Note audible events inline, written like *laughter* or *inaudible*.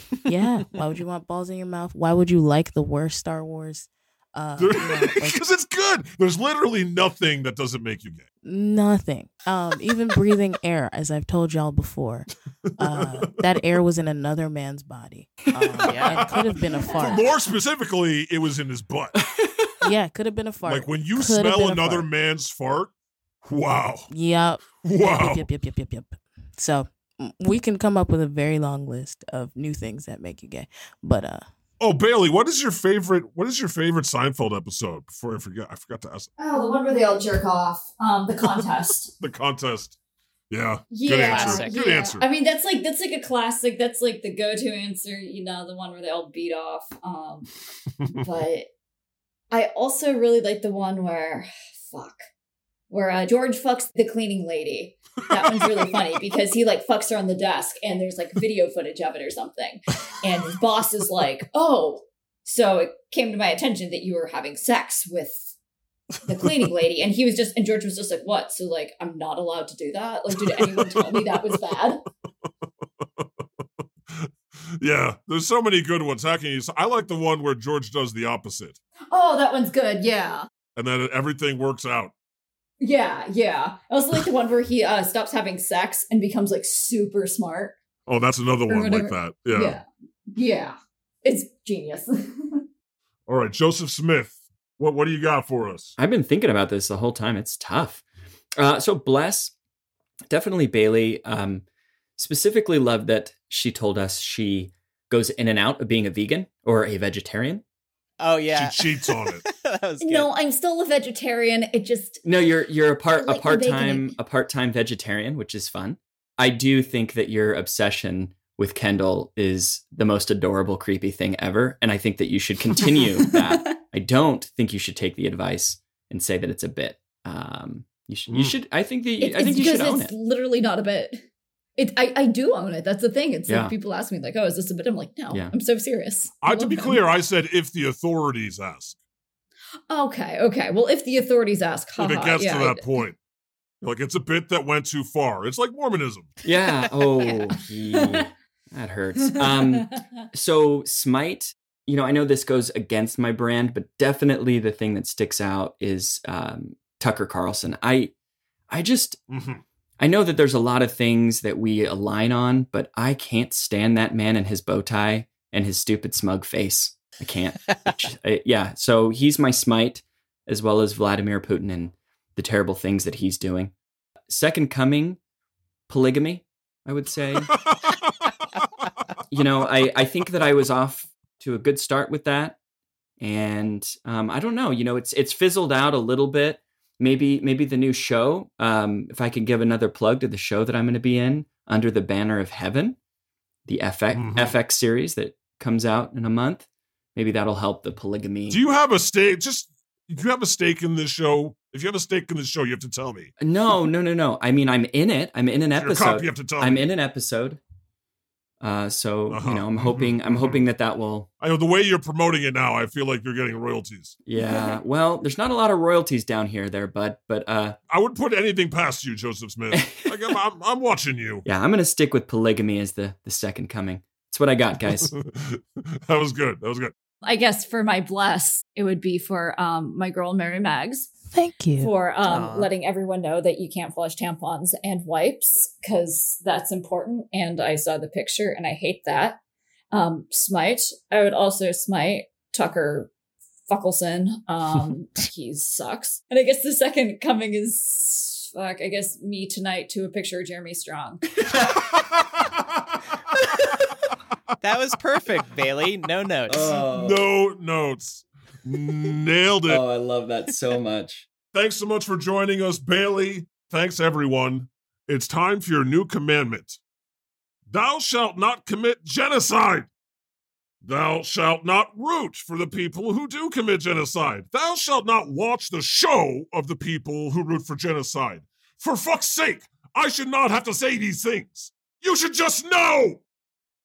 Yeah. why would you want balls in your mouth? Why would you like the worst Star Wars? Uh, you *laughs* know, like, Because it's good. There's literally nothing that doesn't make you gay. nothing. Um, even breathing air, as I've told y'all before, uh, that air was in another man's body. Um, Yeah. and could have *laughs* been a fart. More specifically, it was in his butt. Yeah, could have been a *laughs* fart. Like when you Could have smell been a another fart. man's fart, wow, Yep. wow. Yep, yep, yep, yep, yep, yep. So mm, we can come up with a very long list of new things that make you gay. But uh Oh, Bailey, what is your favorite? What is your favorite Seinfeld episode? Before I forget, I forgot to ask Oh, the one where they all jerk off. Um, the contest. the contest. Yeah, Yeah, good answer. Classic. Good yeah. answer. I mean, that's like that's like a classic. That's like the go-to answer. You know, the one where they all beat off. *laughs* Um, but I also really like the one where *sighs* fuck, where uh, George fucks the cleaning lady. That one's really *laughs* funny because he like fucks her on the desk, and there's like video footage of it or something. And his boss is like, "Oh, so it came to my attention that you were having sex with the cleaning lady and he was just and george was just like what so like i'm not allowed to do that like did anyone tell me that was bad yeah, there's so many good ones. How can you? I like the one where George does the opposite, *laughs* oh that one's good yeah and then everything works out. yeah yeah i also like the one where he uh stops having sex and becomes like super smart Oh, that's another Or one like whatever. that. Yeah. yeah, Yeah. It's genius. *laughs* All right, Joseph Smith. What what do you got for us? I've been thinking about this the whole time. It's tough. Uh, so bless, definitely Bailey. Um, specifically, love that she told us she goes in and out of being a vegan or a vegetarian. Oh yeah, She cheats on it. *laughs* that was good. no, I'm still a vegetarian. It just No, you're you're a part like a the part bacon time egg. a part time vegetarian, which is fun. I do think that your obsession with Kendall is the most adorable, creepy thing ever, and I think that you should continue *laughs* that. I don't think you should take the advice and say that it's a bit. Um, you should. You Mm. should. I think that you, It's, I think it's you because should own it's it. literally not a bit. It, I, I do own it. That's the thing. It's Yeah. like people ask me like, "Oh, is this a bit?" I'm like, "No, Yeah. I'm so serious." I, Uh, to love be them. clear, I said if the authorities ask. Okay, okay. Well, if the authorities ask, If it haha, gets Uh-huh, yeah, to I- that point. Like it's a bit that went too far. It's like Mormonism. *laughs* Yeah. Oh, gee, that hurts. Um, so smite you know i know this goes against my brand but definitely the thing that sticks out is um, tucker carlson i i just Mhm. i know that there's a lot of things that we align on but i can't stand that man and his bow tie and his stupid smug face i can't It just- I- yeah so he's my smite as well as vladimir putin and the terrible things that he's doing second coming polygamy i would say you know, I, I think that I was off to a good start with that. And um, I don't know, you know, it's it's fizzled out a little bit. Maybe maybe the new show, um, if I could give another plug to the show that I'm going to be in under the banner of heaven, the FX Mhm. FX series that comes out in a month. Maybe that'll help the polygamy. Do you have a stake? Just if you have a stake in this show, if you have a stake in this show, you have to tell me. no, no, no, no. I mean, I'm in it. I'm in an If you're a cop, episode. you have to tell I'm me. in an episode. Uh, so Uh-huh. you know, I'm Mhm. hoping I'm Mhm. hoping that that will I know the way you're promoting it now. I feel like you're getting royalties. *laughs* Yeah. Well, there's not a lot of royalties down here, there, bud. But uh, I would put anything past you, Joseph Smith. Like I'm, I'm, I'm watching you. yeah, I'm gonna stick with polygamy as the the second coming. That's what I got, *laughs* *laughs* guys. *laughs* that was good. That was *laughs* good. *laughs* *laughs* I guess for my bless, it would be for um, my girl Mary Mags Thank you. for um, Aw. letting everyone know that you can't flush tampons and wipes because that's important. And I saw the picture and I hate that. Um, smite. I would also smite Tucker Fuckelson. Um, he sucks. And I guess the second coming is fuck. I guess me tonight to a picture of Jeremy Strong. That was perfect, Bailey. *laughs* No notes. No notes. Nailed it. Oh, I love that so much. Thanks so much for joining us, Bailey. Thanks, everyone. It's time for your new commandment Thou shalt not commit genocide. Thou shalt not root for the people who do commit genocide. Thou shalt not watch the show of the people who root for genocide. For fuck's sake, I should not have to say these things. You should just know.